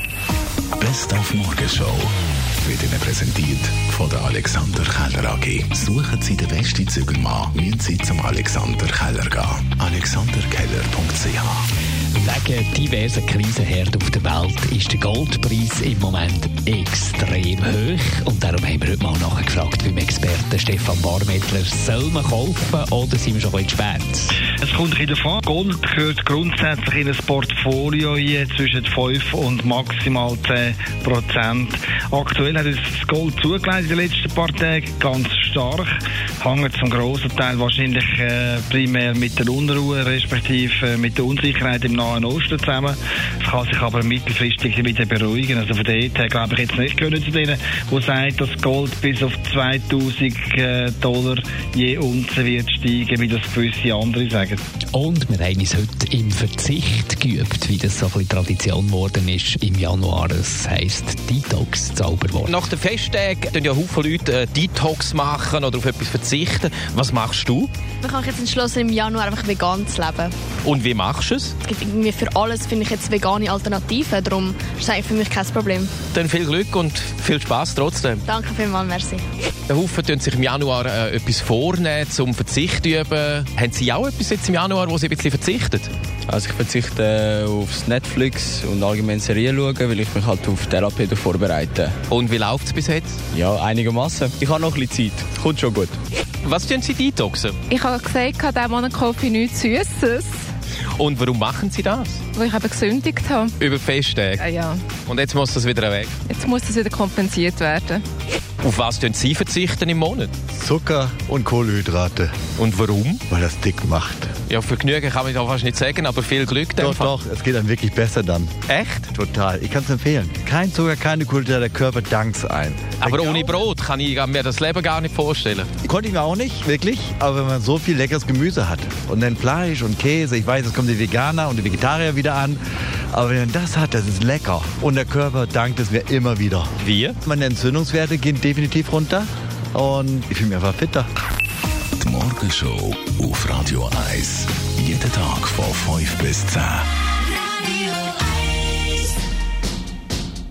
Best auf Morgenshow wird Ihnen präsentiert von der Alexander Keller AG. Suchen Sie den besten Zügelmann, müssen Sie zum Alexander Keller gehen. AlexanderKeller.ch Wegen diverser Krisenherde auf der Welt ist der Goldpreis im Moment extrem hoch. Und darum haben wir heute mal nachgefragt beim Experten Stefan Barmettler, soll man kaufen oder sind wir schon ein bisschen spät? Es kommt ein bisschen davon. Gold gehört grundsätzlich in ein Portfolio hier zwischen 5 und maximal 10 Prozent. Aktuell hat uns das Gold zugelegt in den letzten paar Tagen ganz stark. Hängt zum grossen Teil wahrscheinlich äh, primär mit der Unruhe respektive äh, mit der Unsicherheit im Nahen Osten zusammen. Es kann sich aber mittelfristig wieder beruhigen. Also von dort her glaube ich jetzt nicht gehören zu denen, die sagen, dass Gold bis auf 2000 äh, Dollar je Unze wird steigen, wie das gewisse andere sagen. Und wir haben uns heute im Verzicht geübt, wie das so ein bisschen Tradition geworden ist im Januar. Es heisst Detox-Zauberwort. Nach den Festtagen tun ja viele Leute äh, Detox machen oder auf etwas verzichten. Was machst du Ich habe mich jetzt entschlossen, im Januar einfach vegan zu leben. und wie machst du es? Es gibt irgendwie für alles, finde ich, jetzt vegane Alternativen. Darum ist es eigentlich für mich kein Problem. Dann viel Glück und viel Spaß trotzdem. Danke vielmals, merci. Der Haufen tun sich im Januar äh, etwas vornehmen, zum Verzicht zu üben. Haben Sie auch etwas jetzt im Januar, wo Sie ein bisschen verzichten? Also ich verzichte äh, aufs Netflix und allgemein Serien schauen, weil ich mich halt auf Therapie vorbereite. Und wie läuft es bis jetzt? Ja, einigermaßen. Ich habe noch ein bisschen Zeit. Kommt schon gut. Was tun Sie detoxen? Ich habe gesagt, diesen Monat kaufe ich nichts Süßes, Und warum machen Sie das? weil ich eben gesündigt habe. Über die Festtage. Ah ja, Und jetzt muss das wieder weg. jetzt muss das wieder kompensiert werden. Auf was tun Sie verzichten im Monat? Zucker und Kohlenhydrate, Und warum? weil das dick macht. Ja, für Genügen kann man da fast nicht sagen, aber viel Glück Doch, dann. doch, es geht einem wirklich besser dann. Echt? Total, ich kann es empfehlen. Kein Zucker, keine Kohlenhydrate, der Körper dankt's ein. Aber Ich ohne glaube, Brot kann ich mir das Leben gar nicht vorstellen. Konnte ich mir auch nicht, wirklich. Aber wenn man so viel leckeres Gemüse hat und dann Fleisch und Käse, ich weiß, es kommen die Veganer und die Vegetarier wieder an. Aber wenn man das hat, das ist lecker. Und der Körper dankt es mir immer wieder. Wie? Meine Entzündungswerte gehen definitiv runter und ich fühle mich einfach fitter. Die Morgenshow auf Radio 1. Jeden Tag von 5 bis 10.